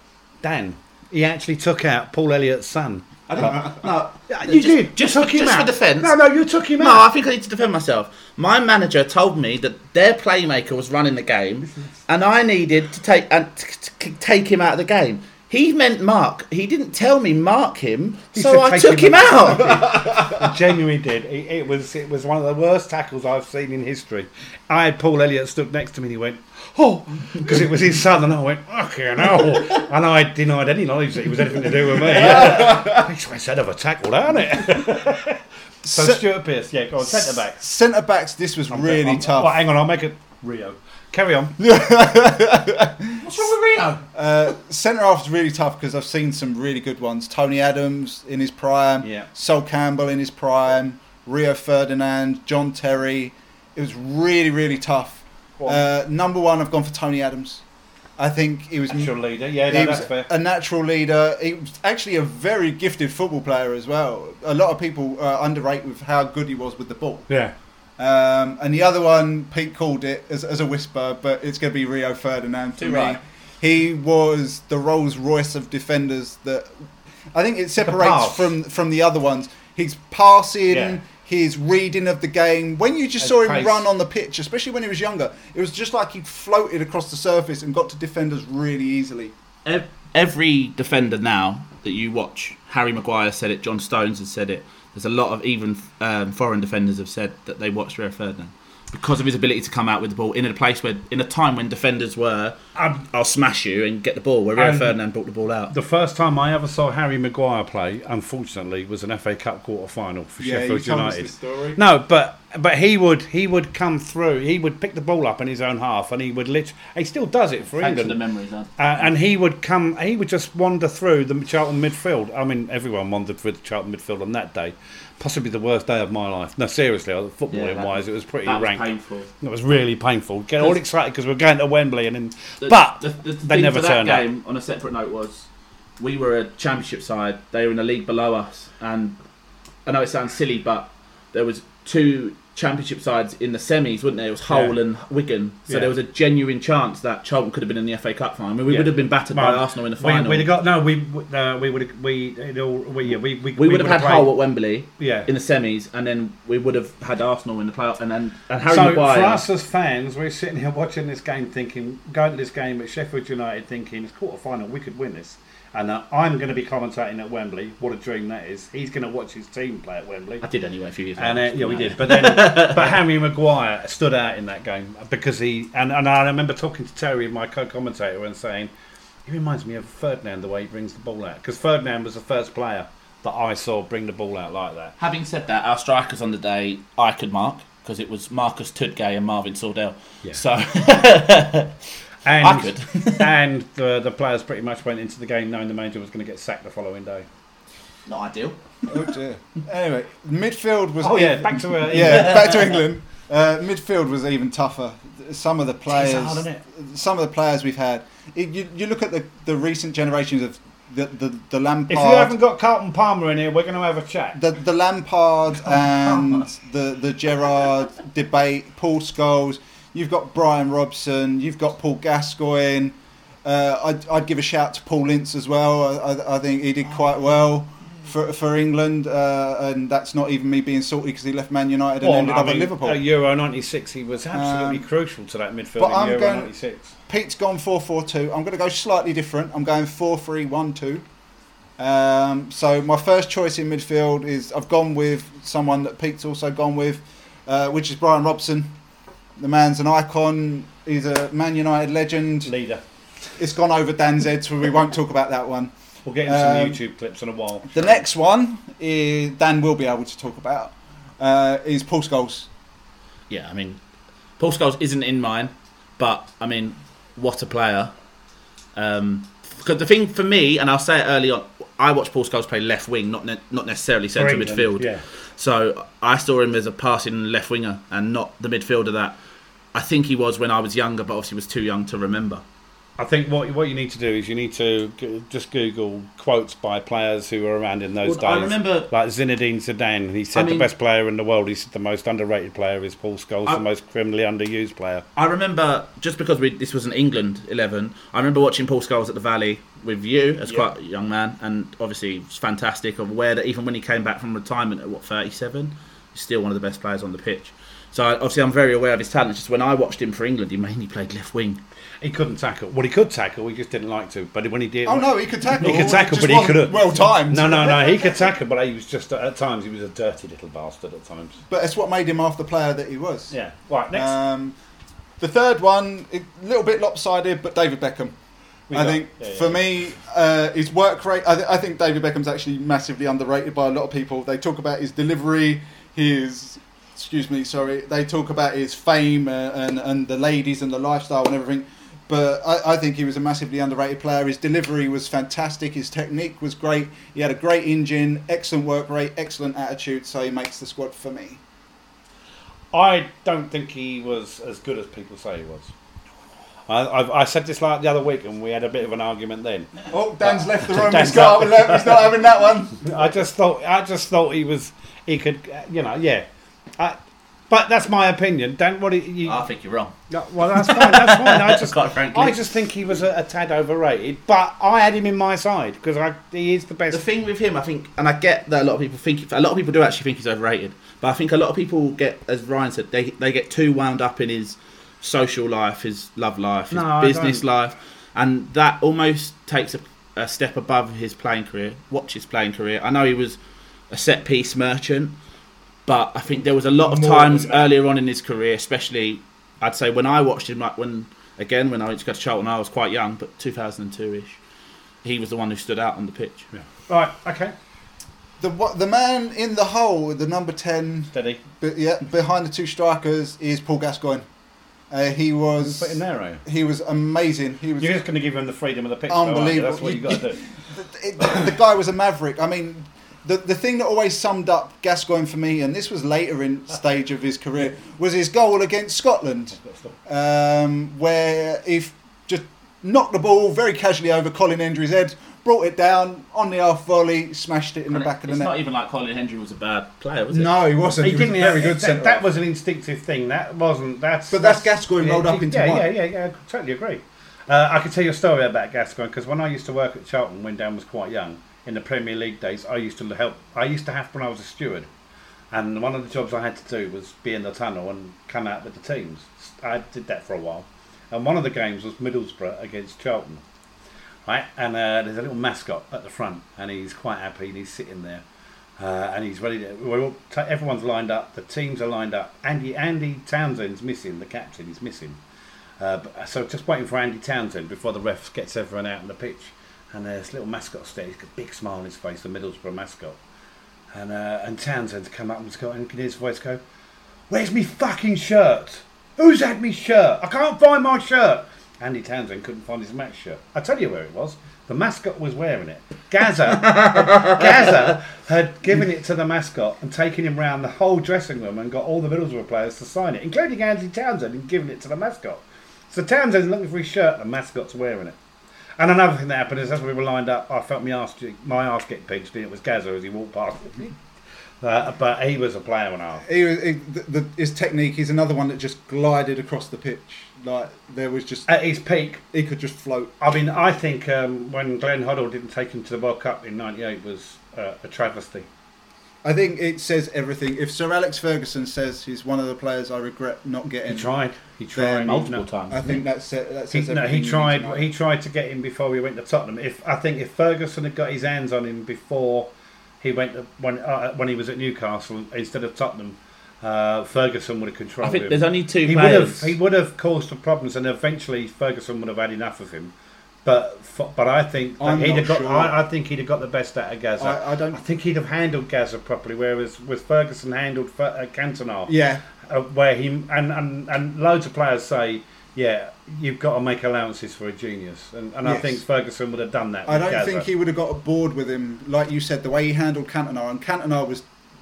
Dan. He actually took out Paul Elliott's son. I don't, no, you just, did. Just, You took him just for out. defence. No, no, you took him No, out. No, I think I need to defend myself. My manager told me that their playmaker was running the game, and I needed to take and t- t- take him out of the game. He meant mark. He didn't tell me mark him, He so said I take took him him out. He genuinely did. It, it was it was one of the worst tackles I've seen in history. I had Paul Elliott stood next to me and he went, "Oh," because it was his son, and I went, "Fucking hell!" and I denied any knowledge that he was anything to do with me. He's a head of a tackle, isn't it? so Se- Stuart Pearce, yeah, go on, centre back. Centre backs, this was really I'm- tough. Well, hang on, I'll make it Rio. Carry on. What's wrong with Rio? Uh, Centre half is really tough because I've seen some really good ones. Tony Adams in his prime, Yeah. Sol Campbell in his prime, Rio Ferdinand, John Terry. It was really, really tough. Uh, number one, I've gone for Tony Adams. I think he was Natural leader. Yeah, he no, was that's fair. a natural leader. He was actually a very gifted football player as well. A lot of people uh, underrate with how good he was with the ball. Yeah. Um, and the other one, Pete called it as, as a whisper, but it's going to be Rio Ferdinand for Too me. right. He was the Rolls Royce of defenders that I think it separates from from the other ones. His passing, Yeah. his reading of the game. When you just His saw him pace. run on the pitch, especially when he was younger, it was just like he floated across the surface and got to defenders really easily. Every defender now that you watch, Harry Maguire said it, John Stones has said it. There's a lot of even um, foreign defenders have said that they watched Rio Ferdinand because of his ability to come out with the ball in a place where, in a time when defenders were, Um, I'll smash you and get the ball. Where Rio And- Ferdinand brought the ball out. The first time I ever saw Harry Maguire play, unfortunately, was an FA Cup quarter final for Sheffield United. story. No, but but he would he would come through. He would pick the ball up in his own half, and he would lit. He still does it for Thanks for England. the memories. Uh, and he would come. He would just wander through the Charlton midfield. I mean, everyone wandered through the Charlton midfield on that day. Possibly the worst day of my life. No, seriously, footballing that- wise, it was pretty That was painful. It was really painful. Get all excited because we're going to Wembley, and then, The- but the, the, the they thing never for that turned up. game, on a separate note, was we were a championship side. They were in a league below us, and I know it sounds silly, but there was two championship sides in the semis, wouldn't there? It was Hull Yeah. and Wigan. So Yeah. there was a genuine chance that Charlton could have been in the FA Cup final. I mean, we Yeah. would have been battered by Arsenal in the final. we'd have got no. We uh, we would have we we we we, we would have had played- Hull at Wembley Yeah. in the semis, and then we would have had Arsenal in the playoff. And then and Harry so Maguire. for us as fans, we're sitting here watching this game, thinking, going to this game at Sheffield United, thinking it's quarter final, we could win this. And uh, I'm going to be commentating at Wembley. What a dream that is! He's going to watch his team play at Wembley. I did anyway a few years And ago. uh, yeah, we did. But then, but Harry Maguire stood out in that game because he and, and I remember talking to Terry, my co-commentator, and saying he reminds me of Ferdinand the way he brings the ball out because Ferdinand was the first player that I saw bring the ball out like that. Having said that, our strikers on the day I could mark because it was Marcus Tudgay and Marvin Sordell. Yeah. So And I could. and the the players pretty much went into the game knowing the manager was going to get sacked the following day. Not ideal. Oh dear. Anyway, midfield was Oh yeah, back to uh, yeah, back to England. Uh, midfield was even tougher. Some of the players, hard, isn't it? some of the players we've had. It, you, you look at the, the recent generations of the the, the Lampard, If you haven't got Carlton Palmer in here, we're going to have a chat. the the Lampard and the the Gerrard debate, Paul Scholes. You've got Brian Robson. You've got Paul Gascoigne. Uh, I'd, I'd give a shout to Paul Ince as well. I, I, I think he did quite well for for England, uh, and that's not even me being salty because he left Man United and Well, ended I up mean, at Liverpool. Euro '96, he was absolutely Um, crucial to that midfield but in I'm Euro going- '96. Pete's gone 4 4 2. I'm going to go slightly different. I'm going 4 3 1 2. Um, so my first choice in midfield is I've gone with someone that Pete's also gone with, uh, which is Brian Robson. The man's an icon. He's a Man United legend. Leader. It's gone over Dan's head, so we won't talk about that one. We'll get into some Um, YouTube clips in a while. The next one is Dan will be able to talk about uh, is Paul Scholes. Yeah, I mean, Paul Scholes isn't in mine, but I mean, what a player. Um, because the thing for me, and I'll say it early on, I watched Paul Scholes play left wing, not ne- not necessarily centre midfield. Yeah. So I saw him as a passing left winger and not the midfielder that I think he was when I was younger, but obviously was too young to remember. I think what what you need to do is you need to g- just Google quotes by players who were around in those Well, I remember- like Zinedine Zidane. He said I mean- the best player in the world. He said the most underrated player is Paul Scholes, I- the most criminally underused player. I remember just because we, this was an England eleven. I remember watching Paul Scholes at the Valley with you as Yeah. quite a young man, and obviously it was fantastic. Of aware that even when he came back from retirement at what thirty seven, he's still one of the best players on the pitch. So obviously I'm very aware of his talent. Just when I watched him for England, he mainly played left wing. He couldn't tackle. Well, he could tackle. He just didn't like to. But when he did, Oh no, he could tackle. He could tackle, just but he wasn't could have well timed. No, no, no. He could tackle, but he was just at times he was a dirty little bastard. At times. But it's what made him half the player that he was. Yeah. Right. Next. Um, the third one, a little bit lopsided, but David Beckham. We I got- think yeah, yeah, for yeah. me, uh, his work rate. I, th- I think David Beckham's actually massively underrated by a lot of people. They talk about his delivery, his excuse me, sorry, they talk about his fame uh, and and the ladies and the lifestyle and everything. But I, I think he was a massively underrated player. His delivery was fantastic. His technique was great. He had a great engine, excellent work rate, excellent attitude. So he makes the squad for me. I don't think he was as good as people say he was. I, I, said this like the other week, and we had a bit of an argument then. Oh, Dan's left the room. Dan's He's not, he's not having that one. I just thought, I just thought he was, he could, uh, you know, yeah. I, but that's my opinion. Dan, what do you? I think you're wrong. No, well, that's fine. That's fine. I just, Quite frankly. I just think he was a, a tad overrated. But I had him in my side because he is the best. The thing with him, I think, and I get that a lot of people think, a lot of people do actually think he's overrated. But I think a lot of people get, as Ryan said, they they get too wound up in his social life, his love life, his No, business life, and that almost takes a, a step above his playing career. Watch his playing career. I know he was a set piece merchant, but I think there was a lot of More times earlier on in his career, especially I'd say when I watched him, like when again when I went to go to Charlton, I was quite young, but 2002 ish. He was the one who stood out on the pitch. Yeah. Right. Okay. The what, the man in the hole, the number ten, Steady. but yeah, behind the two strikers is Paul Gascoigne. Uh, he was Put in there, are you? he was amazing. He was You're just going to give him the freedom of the pitch. though, aren't you? unbelievable. That's what you got to do. the, it- the guy was a maverick. I mean, the the thing that always summed up Gascoigne for me, and this was later in stage of his career, was his goal against Scotland, um, where he just knocked the ball very casually over Colin Hendry's head, brought it down on the half volley, smashed it in the And back of the net. it's not even like Colin Hendry was a bad player, was it? no, he wasn't. He He, was didn't a very good that, centre. that was an instinctive thing. That wasn't. That's. But that's Gascoigne rolled up into yeah, one. Yeah, yeah, yeah. I totally agree. Uh, I can tell you a story about Gascoigne because when I used to work at Charlton when Dan was quite young in the Premier League days, I used to help. I used to have when I was a steward, and one of the jobs I had to do was be in the tunnel and come out with the teams. I did that for a while, and one of the games was Middlesbrough against Charlton. Right, and uh, there's a little mascot at the front, and he's quite happy, and he's sitting there, uh, and he's ready to. T- everyone's lined up, the teams are lined up. Andy Andy Townsend's missing, the captain, is missing. Uh, so just waiting for Andy Townsend before the ref gets everyone out on the pitch, and there's this little mascot got a big smile on his face, the Middlesbrough mascot, and uh, and Townsend's come up and he's got and can hear his voice go, "Where's me fucking shirt? Who's had me shirt? I can't find my shirt." Andy Townsend couldn't find his match shirt. I tell you where it was. The mascot was wearing it. Gazza, Gazza had given it to the mascot and taken him round the whole dressing room and got all the Middlesbrough players to sign it, including Andy Townsend, and given it to the mascot. So Townsend's looking for his shirt, and the mascot's wearing it. And another thing that happened is as we were lined up, I felt my ass, my ass get pinched, and it was Gazza as he walked past me. Uh, but he was a player when I was. He he, the, the, his technique, he's another one that just glided across the pitch. Like there was just At his peak, he could just float. I mean, I think um, when Glenn Hoddle didn't take him to the World Cup in '98 was uh, a travesty. I think it says everything. If Sir Alex Ferguson says he's one of the players I regret not getting, He tried. He tried multiple no. times. I think that's it. That He, says no, he you need to tried. He tried to get him before we went to Tottenham. If I think if Ferguson had got his hands on him before he went to, when uh, when he was at Newcastle instead of Tottenham, uh, Ferguson would have controlled I controlled think him. there's only two he would have players. he would have caused the problems, and eventually Ferguson would have had enough of him. But f- but I think he'd have got. sure. I, I think he'd have got the best out of Gazza. I, I don't. I think he'd have handled Gazza properly, whereas with Ferguson handled Fer- uh, Cantona, Yeah, uh, where he and, and and loads of players say, yeah, you've got to make allowances for a genius, and, and I think Ferguson would have done that. I don't Gazza. think he would have got aboard with him, like you said, the way he handled Cantona, and Cantona was